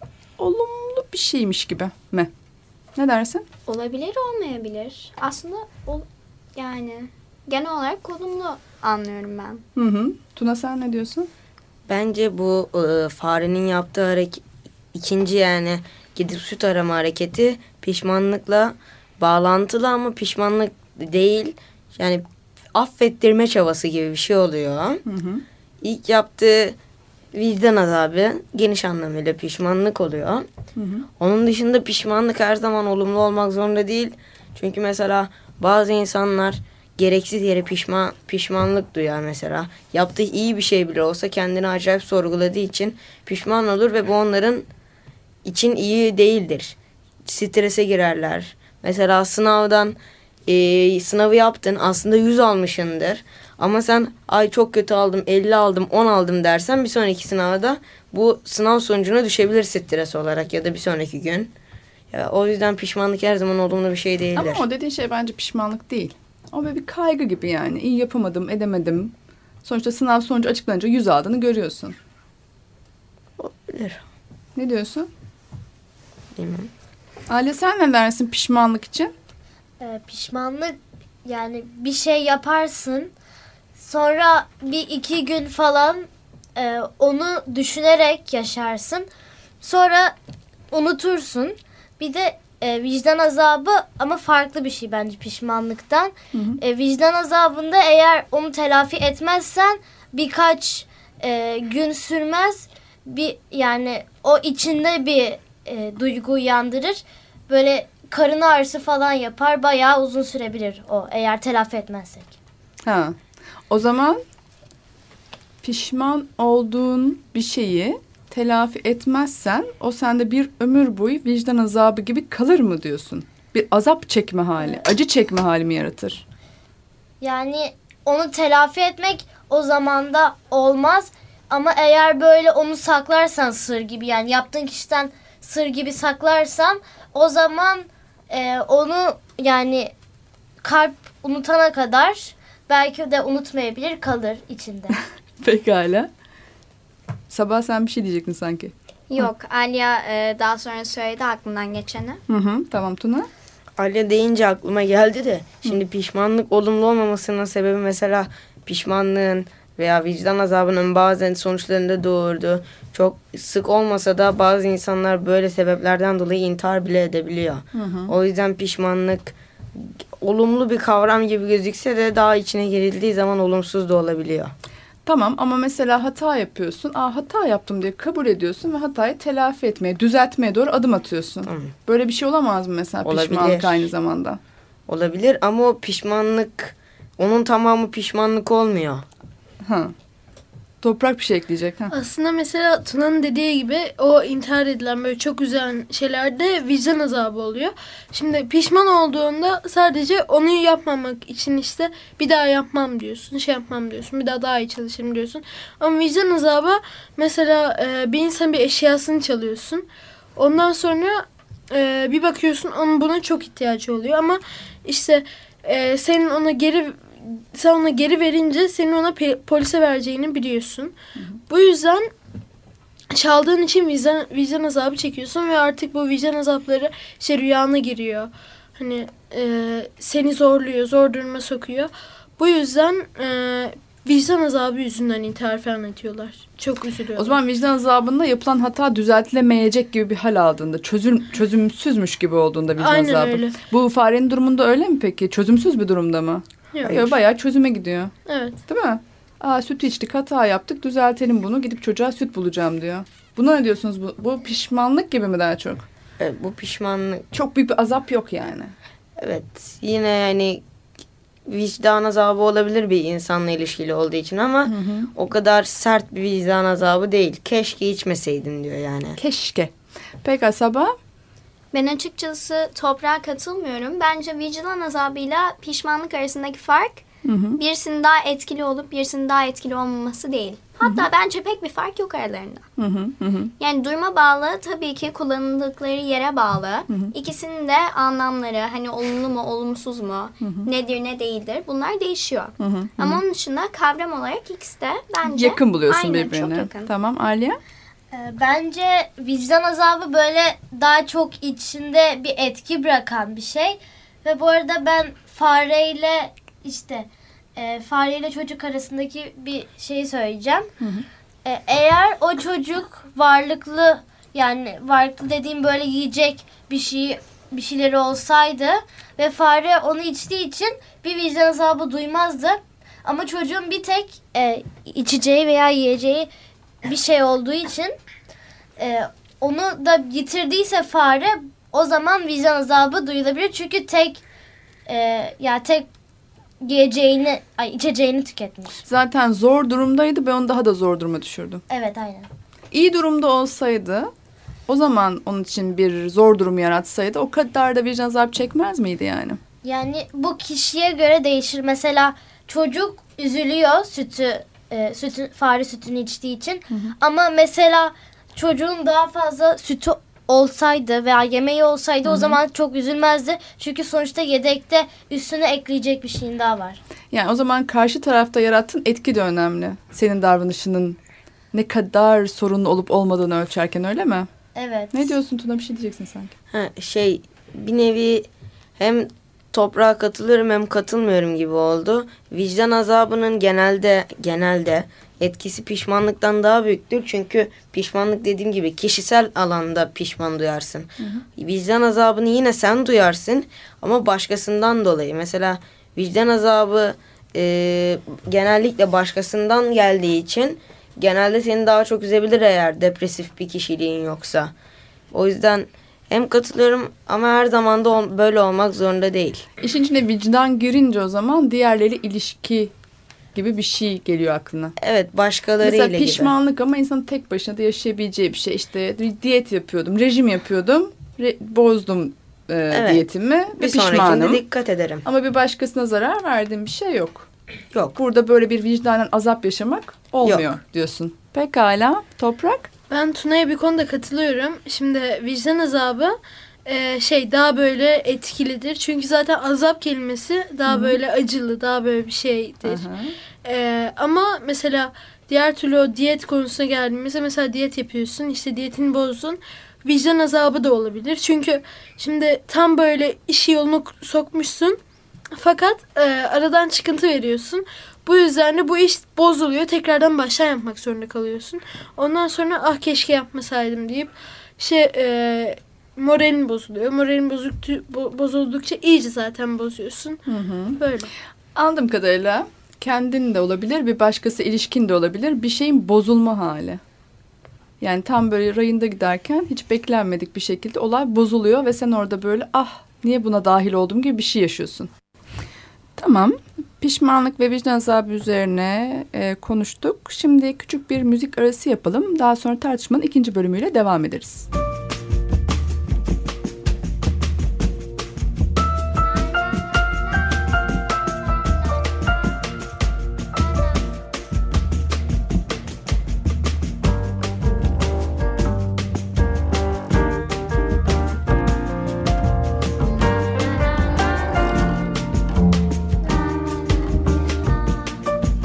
olumlu bir şeymiş gibi mi? Ne dersin? Olabilir olmayabilir. Aslında ol, yani genel olarak olumlu anlıyorum ben. Hı hı. Tuna sen ne diyorsun? Bence bu e, farenin yaptığı hareket ikinci yani gidip süt arama hareketi pişmanlıkla bağlantılı ama pişmanlık değil. Yani affettirme çabası gibi bir şey oluyor. Hı hı. İlk yaptığı vicdan azabı geniş anlamıyla pişmanlık oluyor. Hı hı. Onun dışında pişmanlık her zaman olumlu olmak zorunda değil. Çünkü mesela bazı insanlar gereksiz yere pişman pişmanlık duyar mesela. Yaptığı iyi bir şey bile olsa kendini acayip sorguladığı için pişman olur ve bu onların için iyi değildir. Strese girerler. Mesela sınavdan e, sınavı yaptın aslında 100 almışındır. Ama sen ay çok kötü aldım 50 aldım 10 aldım dersen bir sonraki sınavda bu sınav sonucuna düşebilir stres olarak ya da bir sonraki gün. Ya, o yüzden pişmanlık her zaman olumlu bir şey değildir. Ama o dediğin şey bence pişmanlık değil. O böyle bir kaygı gibi yani. İyi yapamadım, edemedim. Sonuçta sınav sonucu açıklanınca yüz aldığını görüyorsun. Olabilir. Ne diyorsun? Bilmem. Aile sen ne dersin pişmanlık için? Ee, pişmanlık yani bir şey yaparsın sonra bir iki gün falan e, onu düşünerek yaşarsın sonra unutursun. Bir de e, vicdan azabı ama farklı bir şey bence pişmanlıktan. E, vicdan azabında eğer onu telafi etmezsen birkaç e, gün sürmez. Bir yani o içinde bir e, duygu uyandırır. Böyle karın ağrısı falan yapar bayağı uzun sürebilir o eğer telafi etmezsek. Ha. O zaman pişman olduğun bir şeyi telafi etmezsen o sende bir ömür boyu vicdan azabı gibi kalır mı diyorsun? Bir azap çekme hali, acı çekme hali mi yaratır? Yani onu telafi etmek o zaman da olmaz ama eğer böyle onu saklarsan sır gibi yani yaptığın kişiden sır gibi saklarsan o zaman e, onu yani kalp unutana kadar belki de unutmayabilir kalır içinde. Pekala. Sabah sen bir şey diyecektin sanki. Yok Alya e, daha sonra söyledi aklından geçeni. Hı hı. Tamam Tuna. Alya deyince aklıma geldi de şimdi pişmanlık olumlu olmamasının sebebi mesela pişmanlığın veya vicdan azabının bazen sonuçlarında doğurdu. Çok sık olmasa da bazı insanlar böyle sebeplerden dolayı intihar bile edebiliyor. O yüzden pişmanlık olumlu bir kavram gibi gözükse de daha içine girildiği zaman olumsuz da olabiliyor. Tamam ama mesela hata yapıyorsun. Aa hata yaptım diye kabul ediyorsun ve hatayı telafi etmeye, düzeltmeye doğru adım atıyorsun. Hı. Böyle bir şey olamaz mı mesela Olabilir. pişmanlık aynı zamanda? Olabilir ama o pişmanlık onun tamamı pişmanlık olmuyor. Ha. Toprak bir şey ekleyecek. Ha. Aslında mesela Tuna'nın dediği gibi o intihar edilen böyle çok üzen şeylerde vicdan azabı oluyor. Şimdi pişman olduğunda sadece onu yapmamak için işte bir daha yapmam diyorsun, şey yapmam diyorsun, bir daha daha iyi çalışırım diyorsun. Ama vicdan azabı mesela e, bir insan bir eşyasını çalıyorsun. Ondan sonra e, bir bakıyorsun onun buna çok ihtiyacı oluyor ama işte e, senin ona geri sen ona geri verince senin ona polise vereceğini biliyorsun. Bu yüzden çaldığın için vicdan, vicdan azabı çekiyorsun ve artık bu vicdan azapları işte rüyana giriyor. Hani e, seni zorluyor, zor duruma sokuyor. Bu yüzden e, vicdan azabı yüzünden intihar falan ediyorlar. Çok üzülüyorlar. O zaman vicdan azabında yapılan hata düzeltilemeyecek gibi bir hal aldığında, çözüm çözümsüzmüş gibi olduğunda vicdan Aynen azabı. öyle. Bu farenin durumunda öyle mi peki? Çözümsüz bir durumda mı? Yok. Yok. Bayağı çözüme gidiyor. Evet. Değil mi? Aa süt içtik, hata yaptık, düzeltelim bunu. Gidip çocuğa süt bulacağım diyor. Buna ne diyorsunuz? Bu, bu pişmanlık gibi mi daha çok? Evet, bu pişmanlık Çok büyük bir azap yok yani. Evet yine yani vicdan azabı olabilir bir insanla ilişkili olduğu için ama o kadar sert bir vicdan azabı değil. Keşke içmeseydin diyor yani. Keşke. Peki sabah? Ben açıkçası toprağa katılmıyorum. Bence vicdan azabıyla pişmanlık arasındaki fark birisinin daha etkili olup birisinin daha etkili olmaması değil. Hatta bence pek bir fark yok aralarında. Hı hı, hı hı. Yani duruma bağlı tabii ki kullanıldıkları yere bağlı. İkisinin de anlamları hani olumlu mu olumsuz mu nedir ne değildir bunlar değişiyor. Ama onun dışında kavram olarak ikisi de bence Yakın buluyorsun aynen, birbirine. Çok yakın. Tamam Aliye? Ee, Bence vicdan azabı böyle daha çok içinde bir etki bırakan bir şey. Ve bu arada ben fareyle işte e, fareyle çocuk arasındaki bir şey söyleyeceğim. E, eğer o çocuk varlıklı yani varlıklı dediğim böyle yiyecek bir şey bir şeyleri olsaydı ve fare onu içtiği için bir vicdan azabı duymazdı. Ama çocuğun bir tek e, içeceği veya yiyeceği bir şey olduğu için e, onu da yitirdiyse fare o zaman vicdan azabı duyulabilir. Çünkü tek e, ya tek yiyeceğini ay içeceğini tüketmiş. Zaten zor durumdaydı ben onu daha da zor duruma düşürdüm. Evet aynen. İyi durumda olsaydı o zaman onun için bir zor durum yaratsaydı o kadar da vicdan azabı çekmez miydi yani? Yani bu kişiye göre değişir. Mesela çocuk üzülüyor sütü e, sütü fare sütünü içtiği için. Ama mesela çocuğun daha fazla sütü olsaydı veya yemeği olsaydı o zaman çok üzülmezdi. Çünkü sonuçta yedekte üstüne ekleyecek bir şeyin daha var. Yani o zaman karşı tarafta yarattığın etki de önemli. Senin davranışının ne kadar sorunlu olup olmadığını ölçerken öyle mi? Evet. Ne diyorsun Tuna bir şey diyeceksin sanki. Ha, şey bir nevi hem toprağa katılıyorum hem katılmıyorum gibi oldu. Vicdan azabının genelde genelde etkisi pişmanlıktan daha büyüktür. Çünkü pişmanlık dediğim gibi kişisel alanda pişman duyarsın. Vicdan azabını yine sen duyarsın ama başkasından dolayı. Mesela vicdan azabı e, genellikle başkasından geldiği için genelde seni daha çok üzebilir eğer depresif bir kişiliğin yoksa. O yüzden hem katılıyorum ama her zaman da böyle olmak zorunda değil. İşin içine vicdan girince o zaman diğerleri ilişki gibi bir şey geliyor aklına. Evet başkalarıyla Mesela gibi. pişmanlık ama insanın tek başına da yaşayabileceği bir şey. İşte diyet yapıyordum, rejim yapıyordum, re- bozdum e, Evet. diyetimi ve Bir sonrakinde pişmanım. dikkat ederim. Ama bir başkasına zarar verdiğim bir şey yok. Yok. Burada böyle bir vicdanen azap yaşamak olmuyor diyorsun. Pekala, Toprak. Ben Tuna'ya bir konuda katılıyorum. Şimdi vicdan azabı e, şey daha böyle etkilidir. Çünkü zaten azap kelimesi daha böyle acılı, daha böyle bir şeydir. E, ama mesela diğer türlü o diyet konusuna geldiğimizde mesela diyet yapıyorsun, işte diyetini bozdun. Vicdan azabı da olabilir. Çünkü şimdi tam böyle işi yoluna sokmuşsun. Fakat e, aradan çıkıntı veriyorsun. Bu yüzden de bu iş bozuluyor. Tekrardan baştan yapmak zorunda kalıyorsun. Ondan sonra ah keşke yapmasaydım deyip şey e, moralin bozuluyor. Moralin bozuktu, bo- bozuldukça iyice zaten bozuyorsun. Hı hı. Böyle. Anladığım kadarıyla kendin de olabilir, bir başkası ilişkin de olabilir. Bir şeyin bozulma hali. Yani tam böyle rayında giderken hiç beklenmedik bir şekilde olay bozuluyor ve sen orada böyle ah niye buna dahil oldum gibi bir şey yaşıyorsun. Tamam. Pişmanlık ve vicdan azabı üzerine e, konuştuk. Şimdi küçük bir müzik arası yapalım. Daha sonra tartışmanın ikinci bölümüyle devam ederiz.